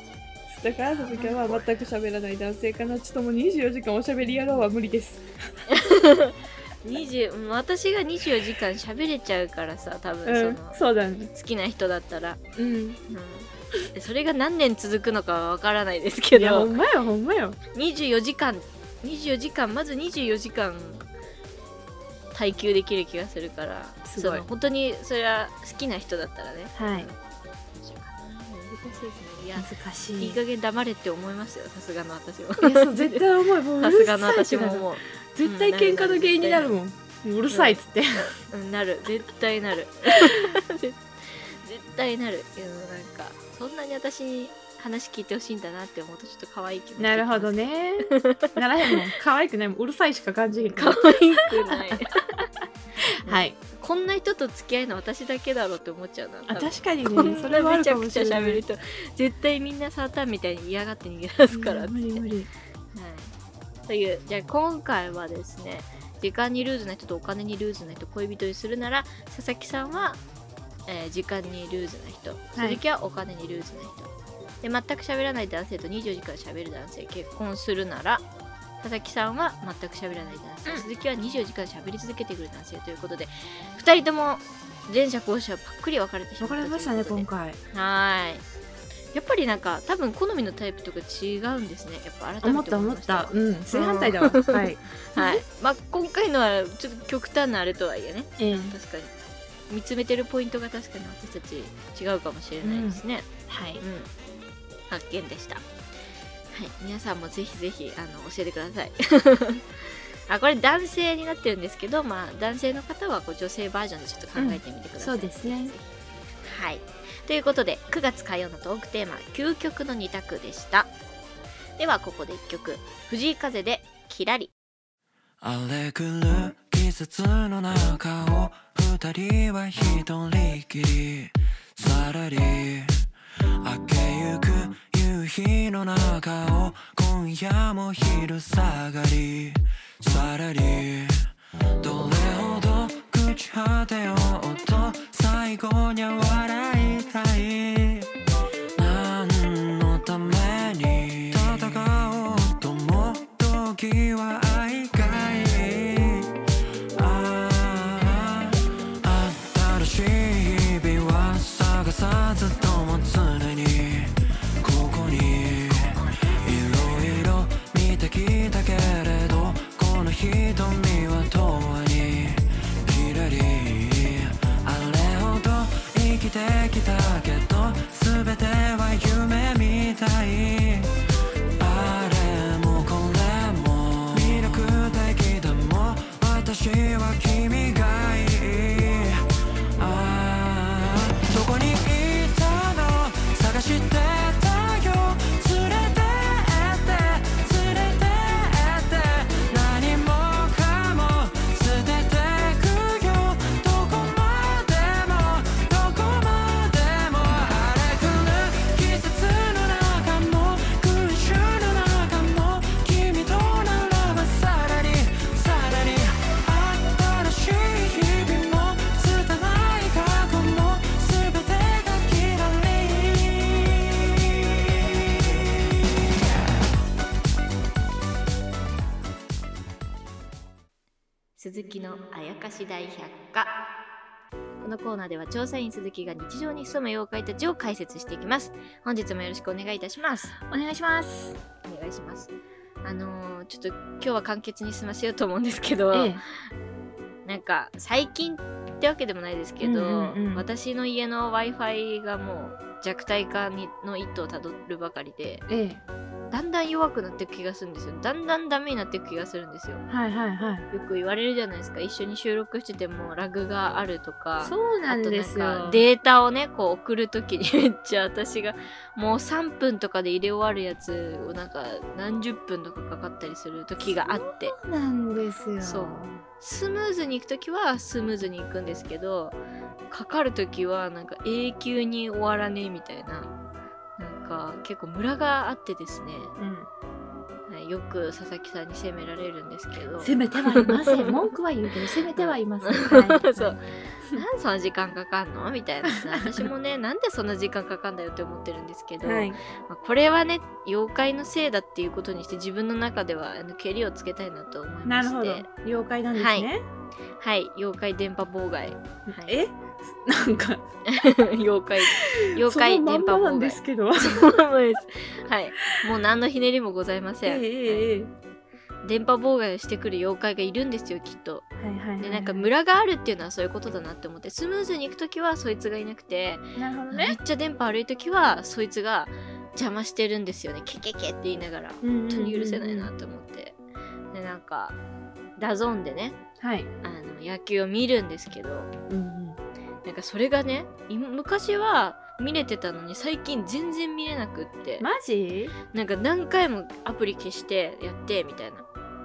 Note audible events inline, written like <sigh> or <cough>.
だから佐々木は全く喋らない男性かなちょっともう24時間おしゃべり野郎は無理ですー20うん私が24時間喋れちゃうからさ多分うそんの、そうだね好きな人だったら、うんうん、それが何年続くのかはわからないですけいやほどんまよほんまよ24時間24時間まず24時間耐久できる気がするからすごいその本当にそれは好きな人だったらねはい難しいですねいや難しいい加減黙れって思いますよさすがの私もいやそう絶対重いもうさうするがのさいっ私てもなる思う絶対喧嘩の原因になるもんうるさいっつってうんなる絶対 <laughs> なる絶絶対なるけどなんかそんなに私に話聞いてほしいんだなって思うとちょっと可愛い気持ちなるほどねならへんもん可愛くないもんうるさいしか感じへんか <laughs> 可ら愛くないはい <laughs> こんな人と付き合いの私だけだろうって思っちゃうなあ多分確かにこんねそれなはあめるちゃかくもちしゃれない喋る人絶対みんなサーターンみたいに嫌がって逃げ出すからっうつんっ無て理無理はい、というじゃあ今回はですね時間にルーズな人とお金にルーズな人恋人にするなら佐々木さんは、えー時間にルーズな人鈴木はお金にルーズな人、で全く喋らない男性と24時間喋る男性結婚するなら佐々木さんは全く喋らない男性、うん鈴木は24時間喋り続けてくる男性ということで2人とも前者後者パックリ分かれてしまわったかということりましでたね今回はーい。やっぱりなんか多分好みのタイプとか違うんですね。やっぱ改めて思った思っいましたたうん正反対だわはいはい。まあ今回のはちょっと極端なあれとはいえね、ええ確かに見つめてるポイントが確かに私たち違うかもしれないですね。はいうん。発見でした。はい。皆さんもぜひぜひあの教えてくだ <laughs> さい。あこれ男性になってるんですけど、まあ、男性の方はこう女性バージョンでちょっと考えてみてください、うんそうですねはい。ということで、9月火曜のトークテーマ、究極の2択でした。では、ここで1曲。藤井風で、キラリ。荒れ狂う季節の中を二人は一人きりさらり明けゆく夕日の中を今夜も昼下がりさらりどれほど朽ち果てようと最後には笑いたい何のために戦おうとも時は愛かいああ新しい日々は探さずとも常にここにいろいろ見てきたけれどこの瞳は永遠にキラリあれほど生きてきたけど全ては夢みたいあれもこれも魅力的だもん私は君がいいああどこにいたの探してたよ連れてって連れてって何もかも捨ててくよどこまでもどこまでも荒れ狂う季節の中も群衆の中も君とならばさらにさらに新しい日々も拙い過去も全てがきらり鈴木のあやかし大百科このコーナーでは調査員鈴木が日常に潜む妖怪たちを解説していきます本日もよろしくお願いいたしますお願いしますお願いしますあのーちょっと今日は簡潔に済ませようと思うんですけど、ええなんか最近ってわけでもないですけど、うんうんうん私の家の w i f i がもう弱体化にの一途をたどるばかりでええだんだん弱くなっていく気がするんですよだんだんダメになっていく気がするんですよはいはいはいよく言われるじゃないですか一緒に収録しててもラグがあるとかそうなんですあとなんよかデータをねこう送る時に <laughs> めっちゃ私がもう3分とかで入れ終わるやつをなんか何十分とかかかったりする時があってそうなんですよそうスムーズに行く時はスムーズに行くんですけどかかる時はなんか永久に終わらねえみたいななんか結構ムラがあってですねうんはいよく佐々木さんに責められるんですけど責めてはいません文句は言うけど責めてはいません、はい <laughs> そうなんでそんな時間かかんのみたいなさ私も <laughs> ねなんでそんな時間かかんだよって思ってるんですけど、はいまあこれはね妖怪のせいだっていうことにして自分の中ではあのけりをつけたいなと思いなまるしほどて妖怪なんですね、はい妖怪電波妨害 <laughs> はいえなんか妖怪妖怪そのま電ん波ま妨なんで害すけどそのままですはいもう何のひねりもございまえ <laughs> せえん、えええはい電波妨害をしてくる妖怪がいるんですよきっとえはいはいはいでなんかムラがあるっていうのはそういうことだなって思ってスムーズに行く時はそいつがいなくてなるほどめねっちゃ電波悪い時はそいつが邪魔してるんですよねケケケって言いながら本本当に許せないなと思ってでなんかダゾーンでねはいあの野球を見るんですけどうんうんなんかそれがねい昔は見れてたのに最近全然見れなくってマジなんか何回もアプリ消してやってみたいな